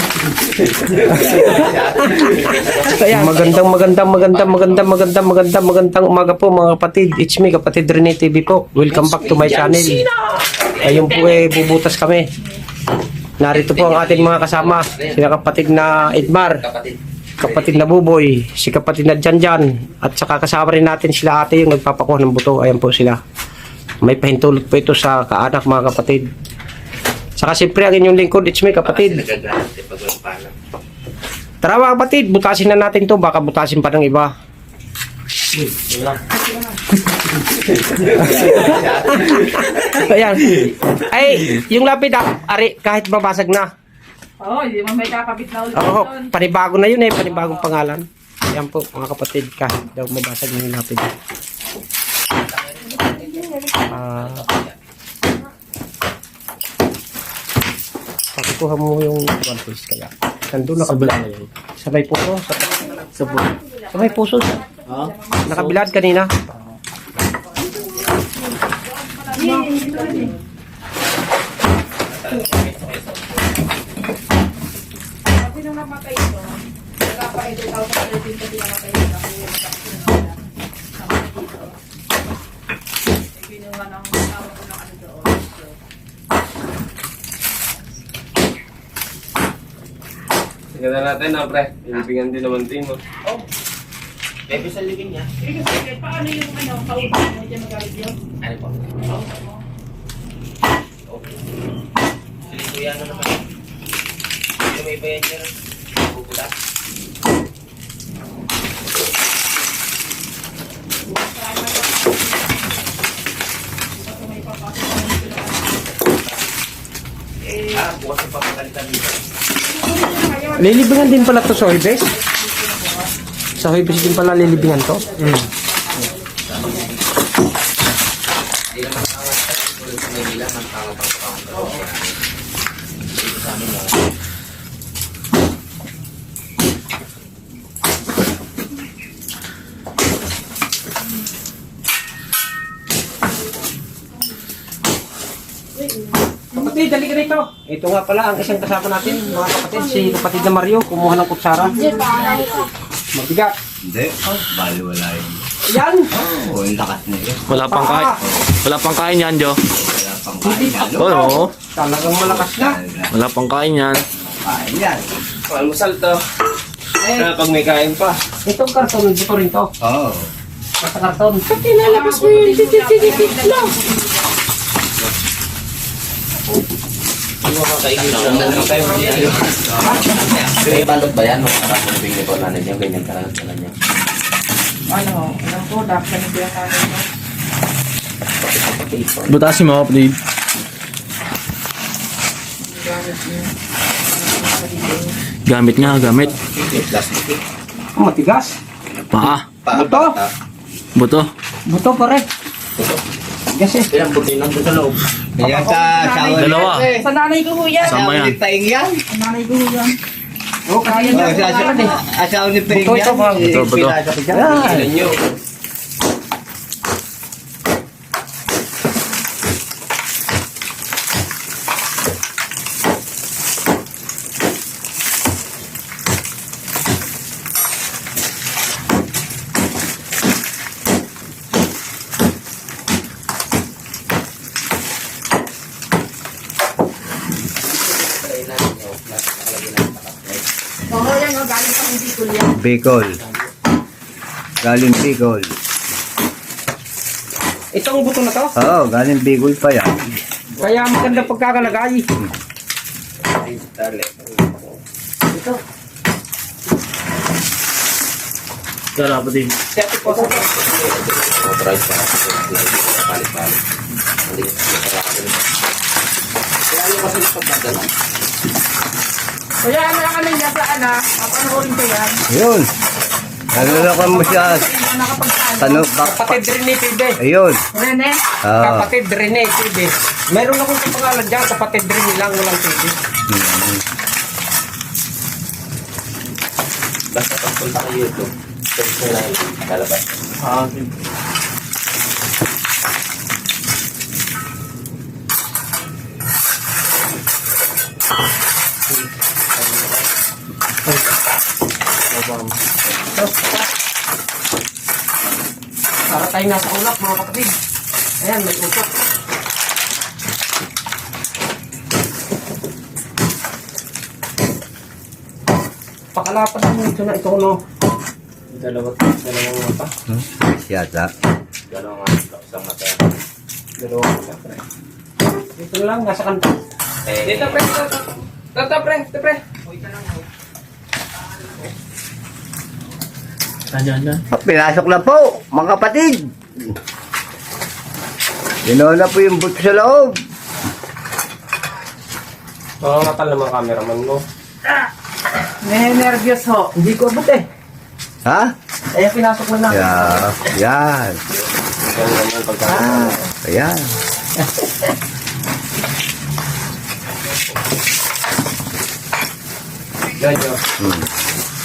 Magandang magandang magandang magandang magandang magandang magandang umaga po mga kapatid. It's me, kapatid Rene TV po. Welcome back to my channel. Ayun po eh, bubutas kami. Narito po ang ating mga kasama. Sila kapatid na Edmar, kapatid na Buboy, si kapatid na Janjan, at saka kasama rin natin sila ate yung nagpapakuha ng buto. Ayan po sila. May pahintulot po ito sa kaanak mga kapatid. Saka siyempre ang inyong lingkod, it's me kapatid. Tara mga kapatid, butasin na natin to. Baka butasin pa ng iba. Ayan. Ay, yung lapid ah, ari, kahit babasag na. Oo, hindi mo may kakabit na ulit Oo, doon. panibago na yun eh, panibagong pangalan. Ayan po mga kapatid, kahit daw mabasag na yung lapid. Ah. Pakikuha mo yung one piece kaya. Nandun nakabila na yun. Sabay puso. Sabay, sabay puso. Nakabilad kanina. Kasi nung namatay ito, wala pa ito, 2013 kasi namatay ito. Ako yung nagkasunod Sama dito. Kinuha ng asawa ko ng ano doon. So, na natin na pre. Ilibingan din naman din mo. eh, kasi kahit paano yung ano, kausap mo dyan magalit yun? Ano po? Kausap mo. Silikuyan na naman. Hindi may bayan dyan. Bubula. Kasi may papasok na yung pinaka- Yung papagalitan dito. Lilibingan din pala to sa Hoybes? Sa Hoybes din pala lilibingan to? Hindi naman tawag sa tulad sa Manila, ang tawag ang tawag. Dito sa amin lang. Rito. Ito nga pala ang isang kasama natin, mga kapatid, si kapatid na Mario, kumuha ng kutsara. Mabigat. Hindi. Bali wala yun. Yan! Oo, yung lakas na yun. Wala pang kain. Wala pang kain yan, Jo. Wala pang kain yan. Oo. Talagang malakas na. Wala pang kain yan. Kain yan. Almusal to. Eh, pag may kain pa. itong karton, dito rin to. Oo. Sa karton. nilalabas mo yung tititititit lang. Ano ka na lang? May balot ba yan? Parang nabing ni Bonan niya, ganyan karang sa niya. Ano, anong product? Ganito yung kakain mo? Butasin mo, kapatid. Gamit nga, gamit. Oh, matigas. Paa. Buto. Buto. Buto pare. Yes eh. Ilang buti lang sa loob. Yan sa asawa ni- Dalawa. Sa nanay ko ho yan. Sama yan. ni Paing yan. Sa nanay ko ho yan. Oh, kaya niya. sa asawa ni Paing Buto ito, yan. mga buto, buto. Pinasa ko dyan. Ilan nyo? Oo, yan o. Galing pa hindi ko yan. Bicol. Galing Bicol. Itong buto na to. Oo, galing Bicol pa yan. Kaya maganda pagkakalagay. Tara, kapatid. Authorized pa. Palit-palit. Hindi ko Kaya yung kasi pagdadala. Kaya ano ano niya sa anak, papanoorin ko yan. Ayun. Nalalakan mo siya. Tanong, bak. Kapatid Rene TV. Ayun. Rene, Oo. Kapatid Rene TV. Meron akong pangalan dyan, kapatid Rene lang, walang TV. Basta pagpunta ka YouTube, search mo lang yung lalabas. Ah, Para tayong nasa ulap mga kapatid. Ayan, may usok. Pakalapan naman ito na ito no. Dalawa, dalawang mata. Siyata. Dalawang mata. Isang mata. Dalawang mata, pre. Dito lang, nasa kanta. Dito, pre. Dito, dito, pre. Dito, pre. Nandiyan, nandiyan. Pinasok na po, mga kapatid. Ginawa na po yung buto sa loob. Mata naman cameraman mo. Nervyos ho. Hindi ko abot eh. Ha? Kaya pinasok mo na. Yeah. Yan. Yan naman pagka... Ayan. Yan yun. Hmm.